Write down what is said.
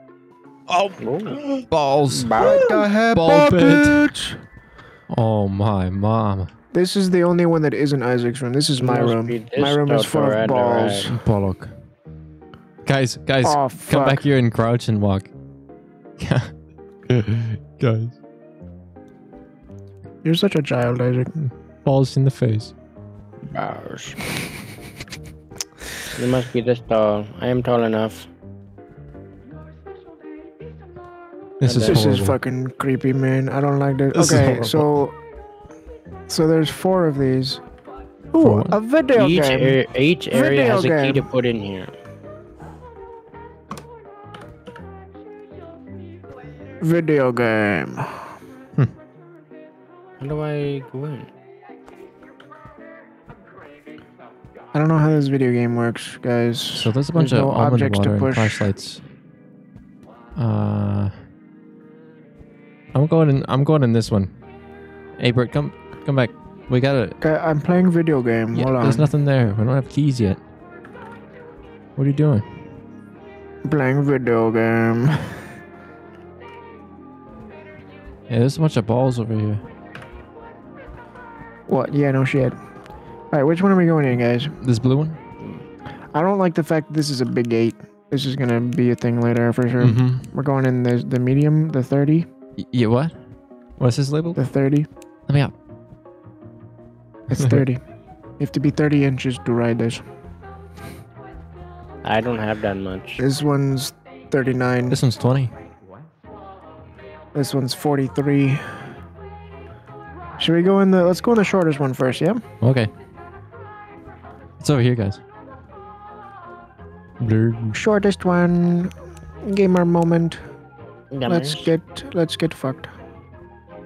Oh, Ooh. balls. What the heck, Ball bitch? Oh my mom. This is the only one that isn't Isaac's room. This is my room. My room is full of balls. alright. Bollock. Guys, guys, Oh, come back here and crouch and walk. guys, You're such a child, Isaac. balls in the face. Balls. You must be this tall. I am tall enough. This is This This horrible. is fucking creepy, man. I don't like this. This okay, horrible. so so there's four of these. Ooh, a video Each, game. ar- each area Video has a key to game. put in here. Video game. How do I go in? I don't know how this video game works, guys. So there's a bunch There's of no objects to push. flashlights. Uh, I'm going in. I'm going in this one. Hey, Bert, come, come back. We got it. Okay, I'm playing video game. Yeah, Hold on. there's nothing there. We don't have keys yet. What are you doing? Playing video game. Yeah, there's a bunch of balls over here. What? Yeah, no shit. Alright, which one are we going in, guys? This blue one. I don't like the fact that this is a big gate. This is gonna be a thing later for sure. Mm-hmm. We're going in the the medium, the 30. Yeah. What? What's this label? The 30. Let me up. It's 30. you have to be 30 inches to ride this. I don't have that much. This one's 39. This one's 20. This one's 43. Should we go in the? Let's go in the shortest one first. Yeah. Okay. It's over here, guys. Blur. Shortest one. Gamer moment. Let's get let's get fucked.